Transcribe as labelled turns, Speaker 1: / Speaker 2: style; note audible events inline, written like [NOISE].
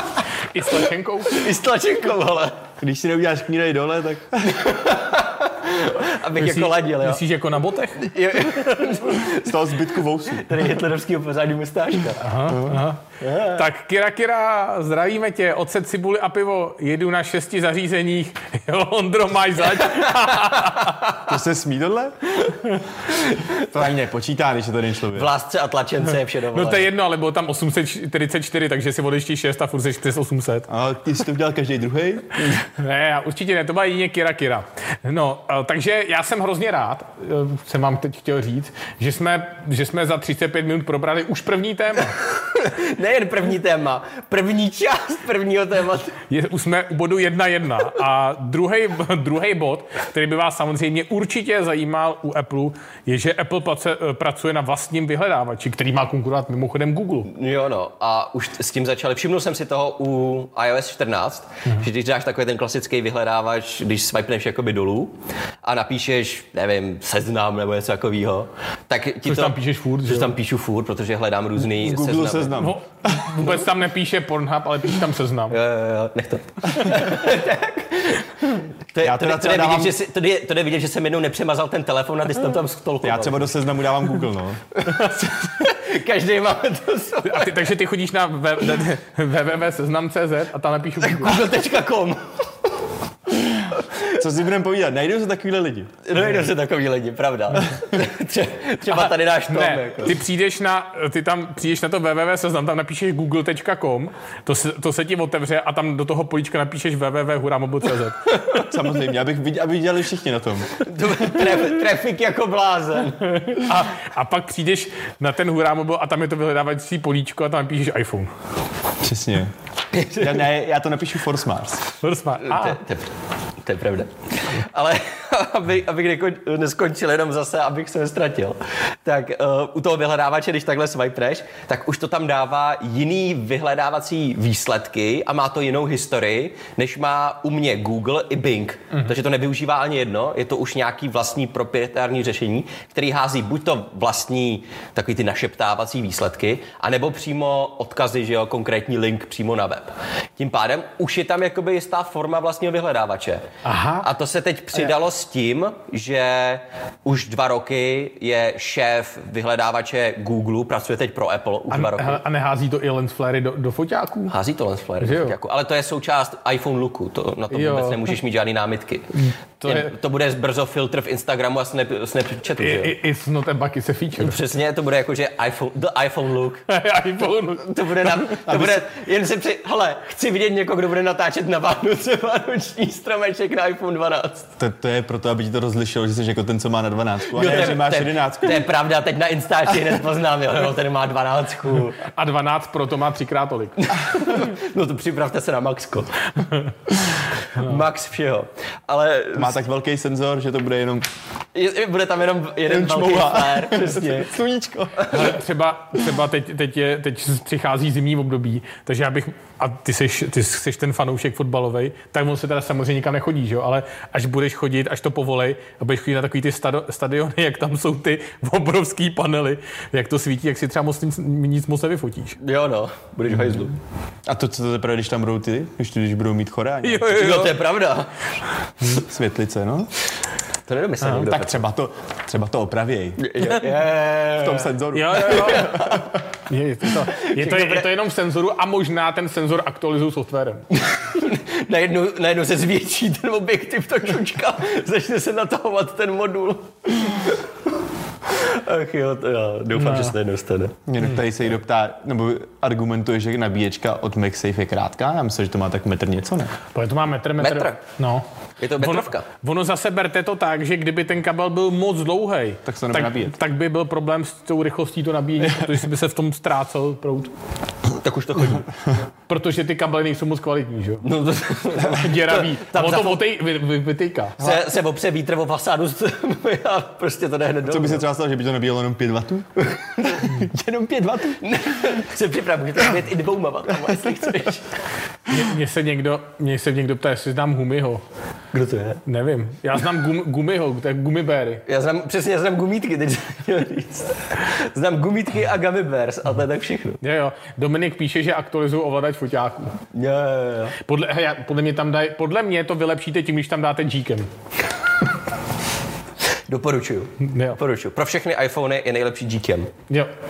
Speaker 1: i s tlačenkou.
Speaker 2: I s tlačenkou, ale.
Speaker 3: Když si neuděláš knídej dole, tak
Speaker 2: Abych jako ladil, jo.
Speaker 1: myslíš jako na botech?
Speaker 2: Jo, [LAUGHS]
Speaker 3: z toho zbytku vousu.
Speaker 2: Tady hitlerovskýho pořádí mustáška.
Speaker 1: Tak Kira Kira, zdravíme tě, ocet, cibuli a pivo, jedu na šesti zařízeních, [LAUGHS] jo, Ondro, máš zač.
Speaker 3: To se smí tohle? To ani nepočítá, když je tady člověk.
Speaker 2: V lásce a tlačence je vše dovolené.
Speaker 1: No to je jedno, ale bylo tam 844, takže si odečtí 6 a furt jsi přes 800.
Speaker 3: A ty jsi to udělal každý druhý?
Speaker 1: Ne, já určitě ne, to byla jině Kira Kira. No, eh, takže já jsem hrozně rád, eh, jsem vám teď chtěl říct, že jsme, že jsme za 35 minut probrali už první téma.
Speaker 2: Nejen první téma, první část prvního tématu.
Speaker 1: Je, už jsme u bodu 1.1 a druhý, druhý bod, který by vás samozřejmě určitě zajímal u Apple, je, že Apple pace, eh, pracuje na vlastním vyhledávači, který má konkurovat mimochodem Google.
Speaker 2: Jo no, a už t- s tím začali. Všimnul jsem si toho u iOS 14, mm-hmm. že když dáš takový ten klasický vyhledávač, když swipeneš jakoby dolů a napíšeš, nevím, seznam nebo něco takového, tak ti
Speaker 1: Což
Speaker 2: to...
Speaker 1: tam píšeš furt, že
Speaker 2: Což
Speaker 1: jo?
Speaker 2: tam píšu furt, protože hledám různý
Speaker 3: Google
Speaker 2: seznamy.
Speaker 3: seznam.
Speaker 1: No, vůbec tam nepíše Pornhub, ale píše tam seznam.
Speaker 2: Jo, jo, jo, nech Eh, to. tak. To je,
Speaker 3: Já
Speaker 2: to,
Speaker 3: teda
Speaker 2: je, to, je
Speaker 3: třeba
Speaker 2: vidět,
Speaker 3: dávám-
Speaker 2: že si, to, je, to je vidět, že jsem jednou nepřemazal ten telefon a ty jsi tam tam stolku.
Speaker 3: Já třeba do seznamu dávám Google, no.
Speaker 2: [LAUGHS] Každý má to svoje.
Speaker 1: A ty, takže ty chodíš na web- www.seznam.cz a tam napíšu Google.
Speaker 2: Google.com.
Speaker 3: Co si budeme povídat, najdou se takovýhle lidi.
Speaker 2: Nejdou se takový lidi, pravda. Tře- třeba tady dáš to. jako.
Speaker 1: Ne, ty přijdeš na, ty tam přijdeš na to www seznam, tam napíšeš google.com, to se, to se ti otevře a tam do toho políčka napíšeš www.huramobu.cz.
Speaker 3: Samozřejmě, abych viděl, aby viděli všichni na tom.
Speaker 2: Tref, trafik jako blázen.
Speaker 1: A, a pak přijdeš na ten Huramobu a tam je to vyhledávací políčko a tam napíšeš iPhone.
Speaker 3: Přesně. Já, ne, já to napíšu Force Mars.
Speaker 1: Prosím,
Speaker 2: To,
Speaker 1: a,
Speaker 2: je- to, je- to je pravda. Ale [LAUGHS] aby, abych neko- neskončil jenom zase, abych se nestratil, tak uh, u toho vyhledávače, když takhle swipeš, tak už to tam dává jiný vyhledávací výsledky a má to jinou historii, než má u mě Google i Bing. Mm-hmm. Takže to nevyužívá ani jedno, je to už nějaký vlastní proprietární řešení, který hází buď to vlastní takový ty našeptávací výsledky, anebo přímo odkazy, že jo, konkrétní link přímo na web. Tím pádem už je tam jakoby jistá forma vlastního vyhledávače.
Speaker 1: Aha.
Speaker 2: A to se teď přidalo s tím, že už dva roky je šéf vyhledávače Google, pracuje teď pro Apple už dva roky.
Speaker 1: a, a nehází to i lens flary do, do foťáků?
Speaker 2: Hází to lens flare,
Speaker 1: Že jo.
Speaker 2: jako, ale to je součást iPhone looku, to, na to
Speaker 1: Jo.
Speaker 2: vůbec nemůžeš mít žádný námitky. To,
Speaker 1: To
Speaker 2: je...
Speaker 1: je-
Speaker 2: to bude brzo filtr v Instagramu a snap, Snapchatu,
Speaker 1: I,
Speaker 2: že jo?
Speaker 1: i, it's not a bucky se feature. [LAUGHS]
Speaker 2: Přesně, to bude jako, že iPhone, the iPhone look.
Speaker 1: iPhone.
Speaker 2: To bude, na, to bude jen No, si při... Hele, chci vidět někoho, kdo bude natáčet na Vánoce vánoční stromeček na iPhone 12.
Speaker 3: To, to je proto, aby ti to rozlišilo, že jsi jako ten, co má na 12. A ne, že máš
Speaker 2: to, je,
Speaker 3: 11.
Speaker 2: to je pravda, teď na Instači hned poznám, jo, jo, ten má 12.
Speaker 1: A 12 pro to má třikrát tolik.
Speaker 2: [LAUGHS] No to připravte se na Maxko. Max všeho. Ale
Speaker 3: Má tak velký senzor, že to bude jenom
Speaker 2: Je- Bude tam jenom jeden
Speaker 3: Jen
Speaker 2: velký [LAUGHS]
Speaker 3: čmouhá. [LAUGHS]
Speaker 2: flare, přesně.
Speaker 3: sluníčko.
Speaker 1: Ale třeba, třeba teď, teď, je, teď přichází zimní období, takže já bych, a ty seš, ty seš ten fanoušek fotbalový, tak on se teda samozřejmě nikam nechodí, že jo? ale až budeš chodit, až to povolej, a budeš chodit na takový ty stado, stadiony, jak tam jsou ty obrovský panely, jak to svítí, jak si třeba moc, nic- nic moc nevyfotíš.
Speaker 2: Jo no, budeš v hajzlu.
Speaker 3: A to, co to teprve, když tam budou ty, když, když budou mít chorá,
Speaker 1: Jo,
Speaker 2: Jo, to je pravda.
Speaker 3: světlice, no.
Speaker 2: To nedomyslel nikdo.
Speaker 3: Tak třeba to, třeba to opravěj
Speaker 2: Jo, je. [LAUGHS]
Speaker 3: v tom senzoru.
Speaker 1: Jo, jo, jo. [LAUGHS] Je, je, to, je, to, je to jenom v senzoru a možná ten senzor aktualizují softwarem.
Speaker 2: Najednou, najednou se zvětší ten objektiv, ta čučka, začne se natahovat ten modul. Ach jo, to já doufám, no. že se to jednou stane.
Speaker 3: Mě tady se někdo ptá, nebo argumentuje, že nabíječka od MagSafe je krátká. Já myslím, že to má tak metr něco, ne?
Speaker 1: Protože to má metr, metr.
Speaker 2: Metr.
Speaker 1: No.
Speaker 2: Je to metrovka.
Speaker 1: Ono, ono zase berte to tak, že kdyby ten kabel byl moc dlouhý,
Speaker 3: Tak se nebude
Speaker 1: tak,
Speaker 3: nabíjet.
Speaker 1: tak, by byl problém s tou rychlostí to
Speaker 3: [LAUGHS]
Speaker 1: nabíjení, protože by se v tom ztrácel proud.
Speaker 2: Tak už to chodí.
Speaker 1: Protože ty kabely nejsou moc kvalitní, že jo?
Speaker 2: No, to,
Speaker 1: Děravý.
Speaker 2: tam
Speaker 1: Tam o to
Speaker 2: zapom-
Speaker 1: otej, vy, vy, vytýká.
Speaker 2: se, se opře vítr o fasádu a prostě to jde hned
Speaker 3: To
Speaker 2: dolů.
Speaker 3: by se třeba stalo, že by to nabíjelo jenom 5 W? jenom 5 W?
Speaker 2: Se připrav, můžete zpět i dvouma vatama, jestli chceš.
Speaker 1: Mně se někdo, mě se někdo ptá, jestli znám Humiho.
Speaker 2: Kdo to je?
Speaker 1: Nevím. Já znám gum, Gumiho, to je Gumibéry.
Speaker 2: Já znám, přesně, já znám gumítky, teď jsem [LAUGHS] chtěl říct. Znám gumítky a gummy bears, a to je tak všechno.
Speaker 1: Jo, jo. Dominik píše, že aktualizují ovladač foťáků.
Speaker 2: Jo, jo, jo.
Speaker 1: Podle, hej, já- podle, mě tam daj, podle mě to vylepšíte tím, když tam dáte Gkem.
Speaker 2: Doporučuju.
Speaker 1: Jo.
Speaker 2: Doporučuju. Pro všechny iPhony je nejlepší GTM.
Speaker 1: jo.